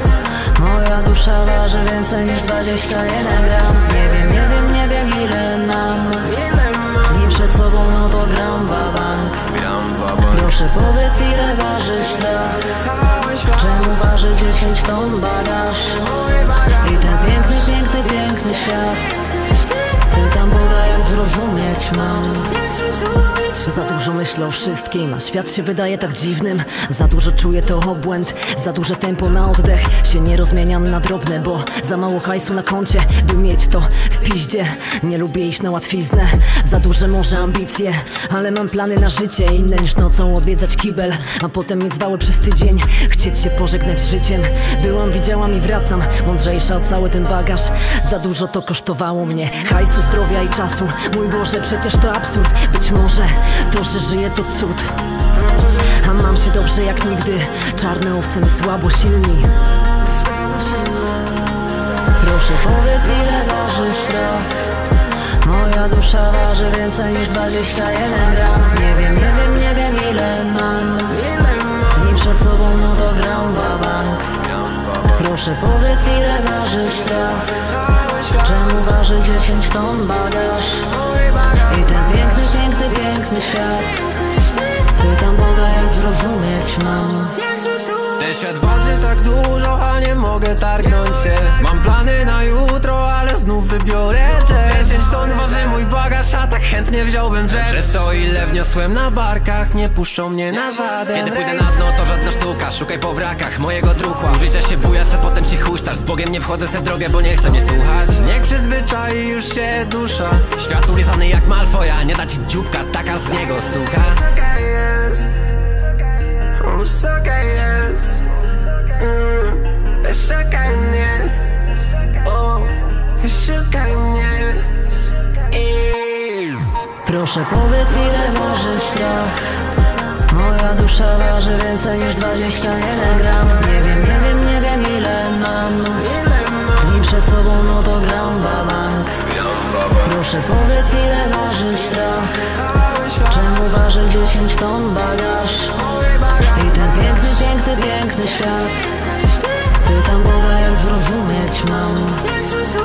Moja dusza waży więcej niż 21 gram. Nie wiem, nie wiem, nie wiem ile mam. Dni przed sobą no to gram wabank Proszę powiedz ile waży strach? Czemu waży 10 ton bagaż Za dużo myślę o wszystkim, a świat się wydaje tak dziwnym. Za dużo czuję to obłęd, za duże tempo na oddech. Się nie rozmieniam na drobne, bo za mało hajsu na koncie By mieć to w piździe, nie lubię iść na łatwiznę Za duże może ambicje, ale mam plany na życie Inne niż nocą odwiedzać kibel, a potem mieć zwały przez tydzień Chcieć się pożegnać z życiem, byłam, widziałam i wracam Mądrzejsza o cały ten bagaż, za dużo to kosztowało mnie Hajsu, zdrowia i czasu, mój Boże przecież to absurd Być może to, że żyję to cud. A mam się dobrze jak nigdy. Czarne owce my słabo silni. Proszę powiedz ile waży strach? Moja dusza waży więcej niż 21 gram. Nie wiem, nie wiem, nie wiem ile mam. Dni przed sobą no to gram wabank Proszę powiedz ile waży strach? Czemu waży 10 ton bagaż świat. Pytam Boga jak zrozumieć mam. Ten świat waży tak dużo, a nie mogę targnąć się. Mam plany na jutro, ale znów wybiorę te. 10 ton waży mój bagaż, a tak chętnie wziąłbym jet. Przez to ile wniosłem na barkach, nie puszczą mnie na żaden Kiedy pójdę na dno, to żadna sztuka, szukaj po wrakach mojego truchła. U życia się bujasz, a potem ci huśtasz. Z Bogiem nie wchodzę se w drogę, bo nie chcę mnie słuchać. Niech przyzwyczai już się dusza nie da ci dzióbka, taka z niego suka. Wysoka jest. Wysoka jest. Mm, Wysoka mnie O, wysoka mnie. Proszę powiedz ile waży strach? Moja dusza waży więcej niż 21 gram. Nie wiem, nie wiem, nie wiem ile mam? Dni przed sobą no to gram Proszę powiedz ile waży strach? Czemu waży 10 ton bagaż? I ten piękny, piękny, piękny świat. Pytam Boga jak zrozumieć mam